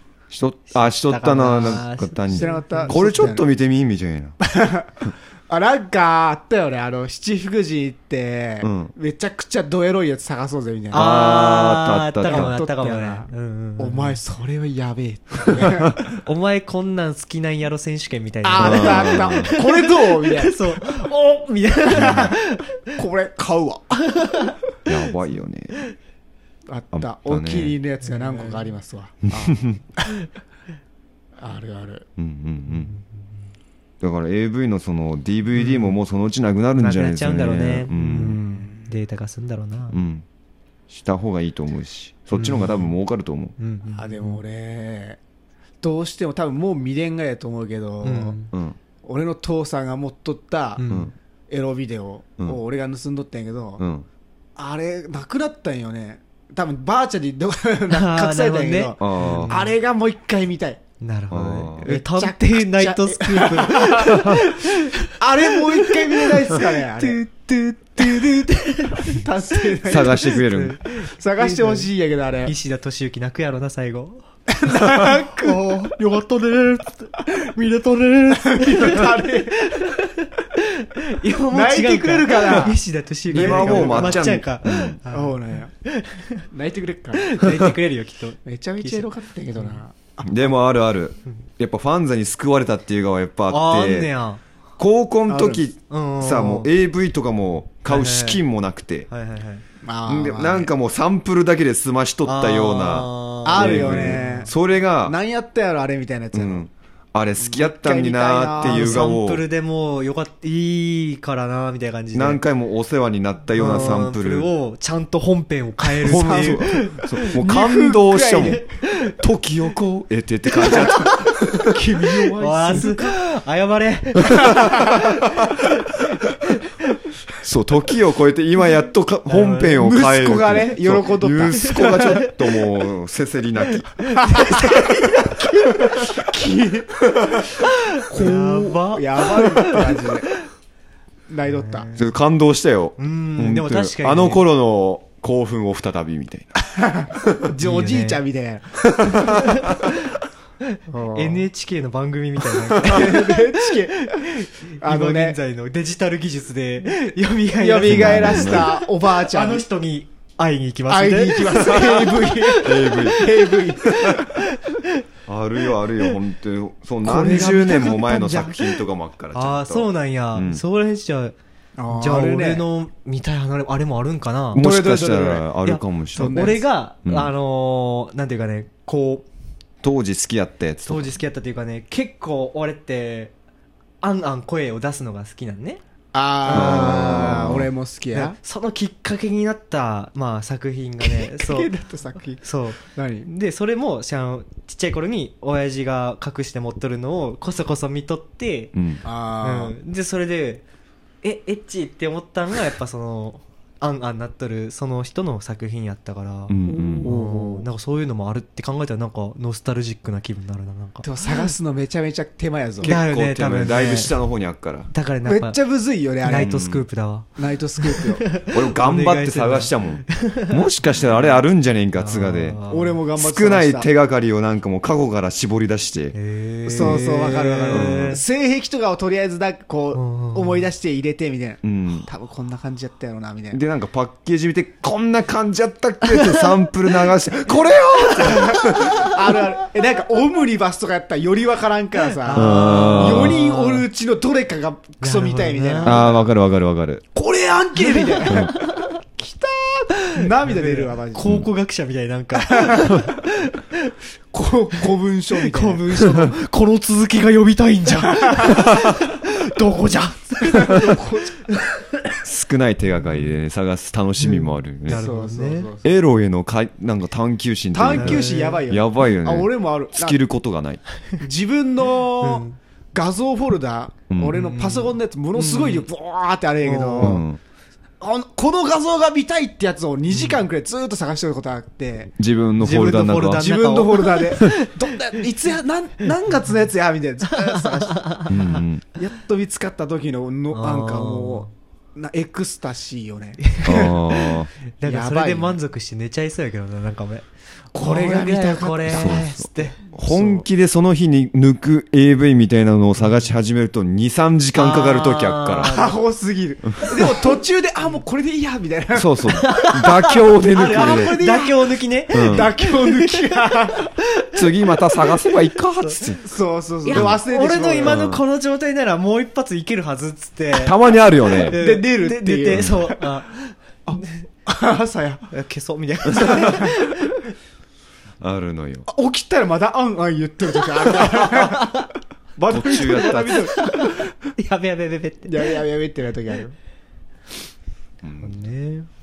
しとあしとったなしなんか単にしてなかったこれちょっと見てみみたいなあ、なんか、あったよね。あの、七福神行って、うんめちゃくちゃドエロいやつ探そうぜ、みたいな。あーああーあっった あったたかもああったったかもあっねたうんうんうおん前、それはやべえって。お前こんなん好きなんやろ選手権みたいあなー、あったあった。これどうみた いそうおみたいなな。これ、買うわ。やばいよねああっったねた。お気に入りのやつが何個かありますわ。ああるある。うんうんうんだから AV のその DVD ももうそのうちなくなるんじゃないですかねなくなっちゃうんだろうねうんデータ化すんだろうなう、ん、した方がいいと思うしそっちの方が多分儲かると思ううんうんあ、でも俺、どうしても多分もう未練がやと思うけど、うんうん俺の父さんが持っとったうんうんエロビデオを俺が盗んどったんやけど、うんあれ、なくなったんよね。多分バーチャルにど隠あーされたんやけなるど、ほあーあれがもう一回見たい。なるほどあねーえ探偵ナイトスクープあれもう一回見れないっすかねあトれ。 ゥトゥトゥトゥト達成ない探してくれるん探してほしいんやけど、あれゥ。石田敏行泣くやろな、最後。よかったねー見れたねー見れたねいや、もう違う泣いてくれるかな石田敏行。今はもうままっっちゃんちゃんか。ーそうなんや。泣いてくれっか。泣いてくれるよ、きっと。めちゃめちゃエロかったんやけどな。でもあるあるやっぱファンザに救われたっていう側はやっあぱあー、あっんねてや。高校の時あるうんうんうんさもう AV とかも買う資金もなくてはいはいはい。までなん、かもうサンプルだけで済ましとったようなああるよね AV。それが何やったやろ、あれみたいなやつうやろ。んあれ好きやったんになーっていーうサ側ンをプルでもうよかった、いいからな、みたいな感じで。何回もお世話になったようなサンプルを、ちゃんと本編を変えるってほんまい。そううそうもう感動したも二ん分時をこう得てって感じだったわあ、す、謝れ。そう、時を超えて、今やっとか本編を変える。息子がね喜んどったそう息子がちょっともう、せせり泣き。やば。やばいって感じで。泣いとった。ちょっと感動したよ。ん本当でも確かにねあの頃の興奮を再びみたいな。じおじいちゃんみたいな。 NHK の番組みたいな。 NHK。あの今ね現、在のデジタル技術で、 蘇らせた蘇らしたおばあちゃあんの。人に会いに行きます会んいでに行きます。AV。AV。あるよ、あるよ、 本当に。そう、が何十年も前の作品とかもあっから、ちょっと。ああ、そうなんや。うんそれじゃ、あーじゃああるね俺の見たいあれあれもあるんかな。もしかしたどれどれどら、あるかもしれんない。なや俺つが、うんあのーなんていうかね、こう、当時好きやったやつと当か。時好きやったというかね、結構俺って、あんあん声を出すのが好きなんね。あー、俺も好きやで。そのきっかけになった、まあ作品がね、そえうだ。ってさっ き。そう。何で、それも、しゃんちっちゃい頃に、親父が隠して持っとるのを、こそこそ見とって、うん。あうん、でそれでえエッチって思ったんがやっぱそのあんあんなっとるその人の作品やったから、うんう。うんんなんかそういうのもあるって考えたらなんかノスタルジックな気分になるななんかでも探すのめちゃめちゃ手間やぞけだよね結構手多分前ねだいぶ下の方にあっからだからめなんっかちゃむずいよねあナれイトスクープだわナイトスクー プよ俺も頑張って探したもんもしかしたらあれあるんじゃねえんか津賀であー俺も頑張って少な探しいた手がかりをなんかもう過去から絞り出してへーそうそうわかるわかへるー性癖とかをとりあえずだこううんうんうん思い出して入れてみたいなうん多分こんな感じやったよなみたいなでなんかパッケージ見てこんな感じやったっけってサンプル流してこれよあるある。え、なんか、オムニバスとかやったらよりわからんからさあ、ー4人おるうちのどれかがクソみたいみたいなるほどな。ああわかるわかるわかるこれやんけみたいな。きたー涙出るわ、マジで。考古学者みたいなんかこ古文書みたいな。古文書のこの続きが呼びたいんじゃ どこじゃ少ない手がかりで、ね、探す楽しみもあるよね、なるほどそうそうねそうエロへのかいなんか探求心っていうの探求心やばいよね。やばいよねあ、俺もある。尽きることがないな自分の画像フォルダ、うん俺のパソコンのやつ、ものすごい量、ブワーってあれやけううど、んあのこの画像が見たいってやつを2時間くらいずーっと探してることあって、自分のフォルダの中自分のフォルダで、どんな、いつや、なん、何月のやつや、みたいなず ーっと探して。うんうんやっと見つかった時の、の、あなーんかもう、な、エクスタシーよね。 あなんかそやればいでよ満足して寝ちゃいそうやけどななんかめこれが見たかったこれそうつってー本気でその日に抜く AV みたいなのを探し始めると23時間かかる時あっ かアホすぎる。でも途中で、あ、もうこれでいいや、みたいなら。そうそう妥協で抜あくれあでれ妥協抜きねうん妥協抜きが。次また探せばいいかっつっ てそうそうそう。いでや忘れてしまう俺の今のこの状態ならもう一発いけるはずっつってたまにあるよねで出るっていうで出てそうあ朝や。消そうみたい なあるのよあ起きたらまだあんあん言ってる時ある。 まだ途中やったっつってやべやべやべやべってやべやべやべってなる時ある。ね